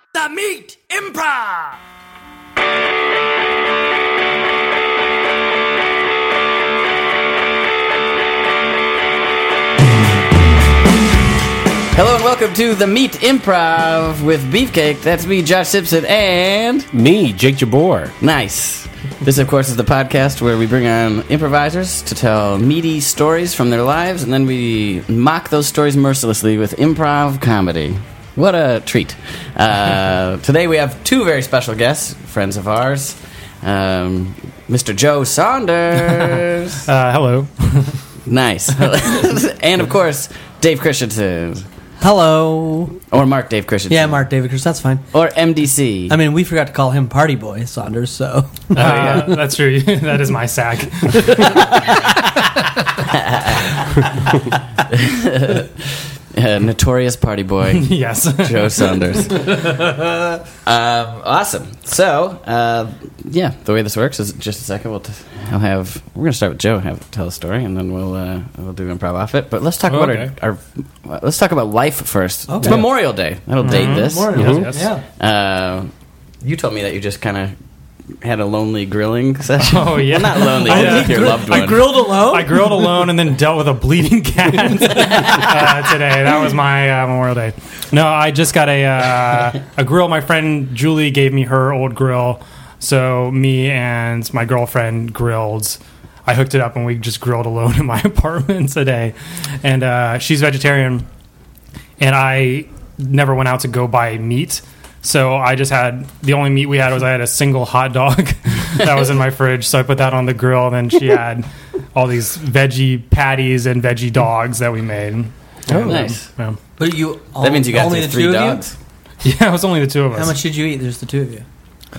The Meat Improv. Hello and welcome to the Meat Improv with Beefcake. That's me, Josh Simpson, and Me, Jake Jabor. nice. This, of course, is the podcast where we bring on improvisers to tell meaty stories from their lives, and then we mock those stories mercilessly with improv comedy. What a treat! Uh, today we have two very special guests, friends of ours, um, Mr. Joe Saunders. Uh, hello. nice, and of course Dave Christensen Hello. or Mark Dave Christensen. Yeah, Mark David Chris, that's fine. or MDC. I mean, we forgot to call him Party Boy Saunders, so. Uh, that's true. that is my sack. Uh, notorious party boy yes. Joe Saunders. um, awesome. So, uh, yeah, the way this works is just a second. We'll t- I'll have we're gonna start with Joe have tell a story, and then we'll uh, we'll do improv off it. But let's talk about Okay. our, our let's talk about life first. It's Okay. Mm-hmm. Memorial Day. That'll date this. Yes, yes. Yeah. Uh, you told me that you just kind of had a lonely grilling session. Oh, yeah. Well, not lonely. I but did with your grill- loved one. I grilled alone? I grilled alone and then dealt with a bleeding cat uh, today. That was my uh, Memorial Day. No, I just got a uh, a grill. My friend Julie gave me her old grill, so me and my girlfriend grilled. I hooked it up and we just grilled alone in my apartment today. And uh, she's vegetarian, and I never went out to go buy meat. So I just had the only meat we had was I had a single hot dog that was in my fridge. So I put that on the grill, and then she had all these veggie patties and veggie dogs that we made. Oh, nice. Yeah. but you all, That means you got Oh. only through the three two dogs. of Yeah, it was only the two of you? us. How much did you eat? There's the two of you.